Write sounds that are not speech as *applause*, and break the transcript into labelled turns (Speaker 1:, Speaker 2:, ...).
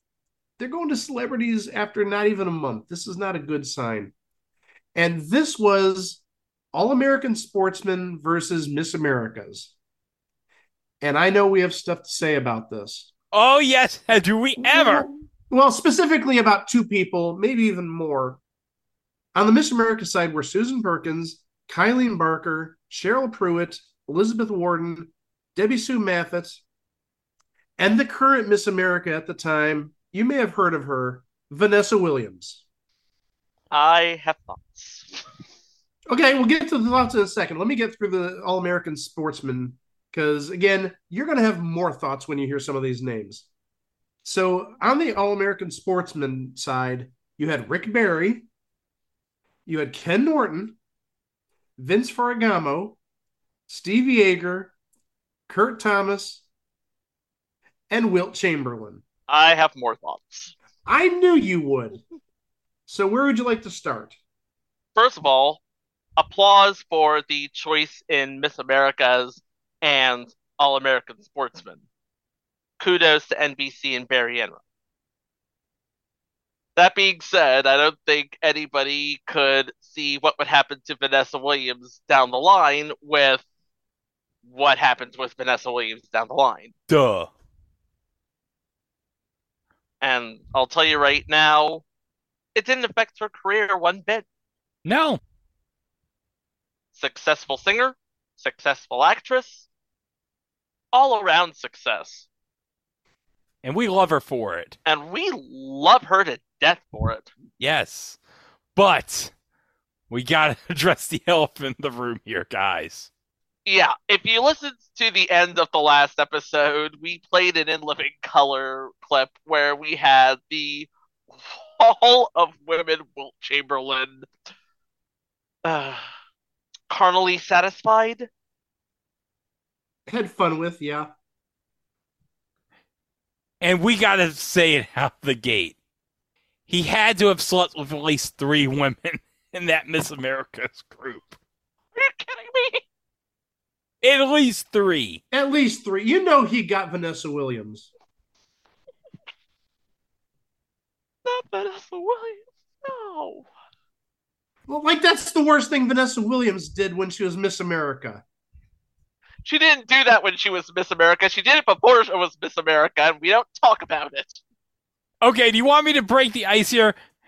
Speaker 1: They're going to celebrities after not even a month. This is not a good sign. And this was All American Sportsmen versus Miss Americas. And I know we have stuff to say about this.
Speaker 2: Oh, yes. *laughs* Do we ever?
Speaker 1: Well, specifically about two people, maybe even more. On the Miss America side were Susan Perkins, Kylene Barker, Cheryl Prewitt, Elizabeth Warden, Debbie Sue Maffett, and the current Miss America at the time. You may have heard of her, Vanessa Williams.
Speaker 3: I have thoughts.
Speaker 1: Okay, we'll get to the thoughts in a second. Let me get through the All American Sportsman because, again, you're going to have more thoughts when you hear some of these names. So, on the All American Sportsman side, you had Rick Barry, you had Ken Norton, Vince Ferragamo, Steve Yeager, Kurt Thomas, and Wilt Chamberlain.
Speaker 3: I have more thoughts.
Speaker 1: I knew you would. So, where would you like to start?
Speaker 3: First of all, applause for the choice in Miss Americas and All American Sportsman. Kudos to NBC and Barry Enright. That being said, I don't think anybody could see what would happen to Vanessa Williams down the line with what happens with Vanessa Williams down the line.
Speaker 2: Duh.
Speaker 3: And I'll tell you right now, it didn't affect her career one bit.
Speaker 2: No.
Speaker 3: Successful singer, successful actress, all around success.
Speaker 2: And we love her for it.
Speaker 3: And we love her to death for it.
Speaker 2: Yes. But we got to *laughs* address the elephant in the room here, guys.
Speaker 3: Yeah, if you listened to the end of the last episode, we played an in living color clip where we had the Hall of Women Wilt Chamberlain uh, carnally satisfied.
Speaker 1: Had fun with, yeah.
Speaker 2: And we got to say it out the gate. He had to have slept with at least three women *laughs* in that Miss America's group.
Speaker 3: Are you kidding me?
Speaker 2: At least three.
Speaker 1: At least three. You know he got Vanessa Williams.
Speaker 3: Not Vanessa Williams. No.
Speaker 1: Well, like that's the worst thing Vanessa Williams did when she was Miss America.
Speaker 3: She didn't do that when she was Miss America. She did it before she was Miss America, and we don't talk about it.
Speaker 2: Okay, do you want me to break the ice here?